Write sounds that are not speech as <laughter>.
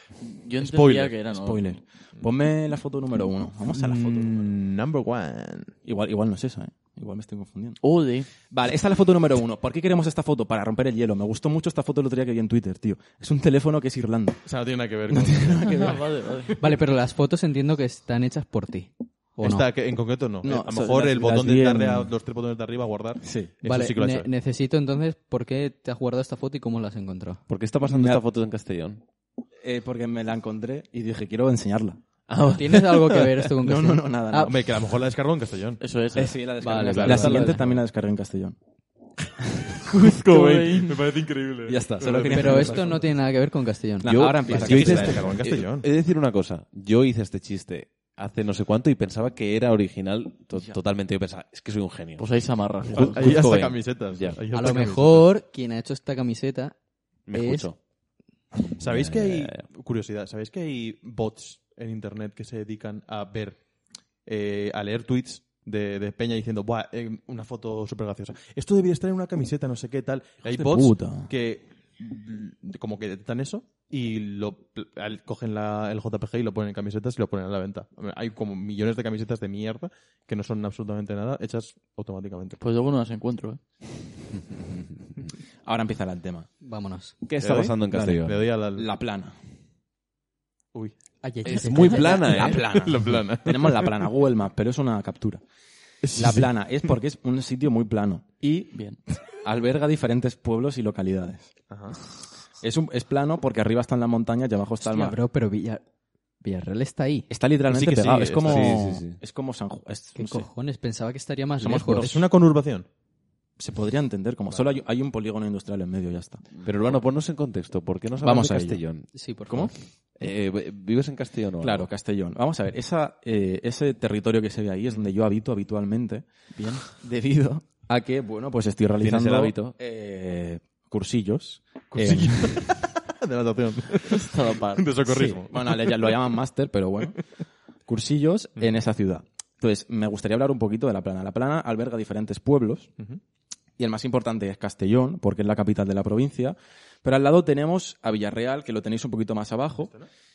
Yo entendía Spoiler, que era no. Spoiler. Ponme la foto número uno. Vamos a la foto. número- Mm, Number one. Igual, igual no es esa, ¿eh? Igual me estoy confundiendo. Ole. Vale, esta es la foto número uno. ¿Por qué queremos esta foto? Para romper el hielo. Me gustó mucho esta foto el otro día que vi en Twitter, tío. Es un teléfono que es Irlanda. O sea, no tiene nada que ver con... Ah, vale, vale. Vale, pero las fotos entiendo que están hechas por ti. ¿o no? Esta, que en concreto no. No, Eh, a o lo sea, mejor las- el las botón vi de darle en- a los tres botones de arriba a guardar. Sí. Eso Vale, sí que lo ha ne- hecho. él. necesito entonces, ¿por qué te has guardado esta foto y cómo la has encontrado? ¿Por qué está pasando Me ha- esta foto en Castellón? Eh, porque me la encontré y dije, quiero enseñarla. ¿Tienes algo que ver <laughs> esto con No, Castellón? no, no, nada, Ah, nada. Hombre, que a lo mejor la descargó en castellón. Eso es. Eh, sí, la descargué. Vale, en claro, la claro, siguiente claro. también la descargué en castellón. Me parece increíble. Ya está, solo quería Pero esto no tiene nada que ver con Castellón. Nah, ahora empieza. eh, es yo que hice se la este- descargó en castellón. He de decir una cosa. Yo hice este chiste hace no sé cuánto y pensaba que era original to- totalmente. Yo pensaba, es que soy un genio. Pues ahí se amarra. Kurt- Ahí Kurt hasta Cobain. camisetas. Ya. Ahí A hasta lo camisetas. mejor quien ha hecho esta camiseta Me es- escucho. ¿Sabéis Ya, que ya, hay... ya, Curiosidad. ¿Sabéis que hay bots en internet que se dedican a ver... eh, a leer tweets de, de Peña diciendo Buah, eh, una foto súper graciosa. Esto debería estar en una camiseta, no sé qué tal. Y hay de bots puta. que mm, como que detectan eso y lo pl- al- cogen la- el JPG y lo ponen en camisetas y lo ponen a la venta. Hombre, Hay como millones de camisetas de mierda que no son absolutamente nada hechas automáticamente. Pues luego no las encuentro, ¿eh? Ahora empieza el tema. Eh, Vámonos. ¿Qué está pasando en Castellón? Le doy a la... La plana. Uy. Es muy plana, La ¿eh? plana. plana. ¿eh? <laughs> Tenemos la plana, Google Maps, pero es una captura. La plana es porque es un sitio muy plano y Bien. alberga diferentes pueblos y localidades. Es, un- es plano porque arriba están las montañas y abajo está el Hostia, mar. bro, pero Villa- Villarreal está ahí. Está literalmente Sí que sí, pegado. es está- como sí, sí, sí. es como San Ju- es- ¿Qué no sé, cojones? Pensaba que estaría más Somos lejos. Es una conurbación. se podría entender como solo hay, hay un polígono industrial en medio y ya está. Pero Urbano, ponnos en contexto. ¿Por qué no Vamos hablamos de a ello. Castellón? Sí, por ¿Cómo? favor. Eh, v- ¿Vives en Castellón o algo? Claro, Castellón. Vamos a ver, esa, eh, ese territorio que se ve ahí es donde yo habito habitualmente. Bien. <laughs> Debido a que, bueno, pues estoy realizando el hábito? eh, cursillos. <laughs> De natación. Estaba par. De Eh, sí. socorrismo. Bueno, le- lo llaman máster, pero bueno. Cursillos Mm. en esa ciudad. Entonces, me gustaría hablar un poquito de La Plana. La Plana alberga diferentes pueblos. Y el más importante es Castellón, porque es la capital de la provincia. Pero al lado tenemos a Villarreal, que lo tenéis un poquito más abajo.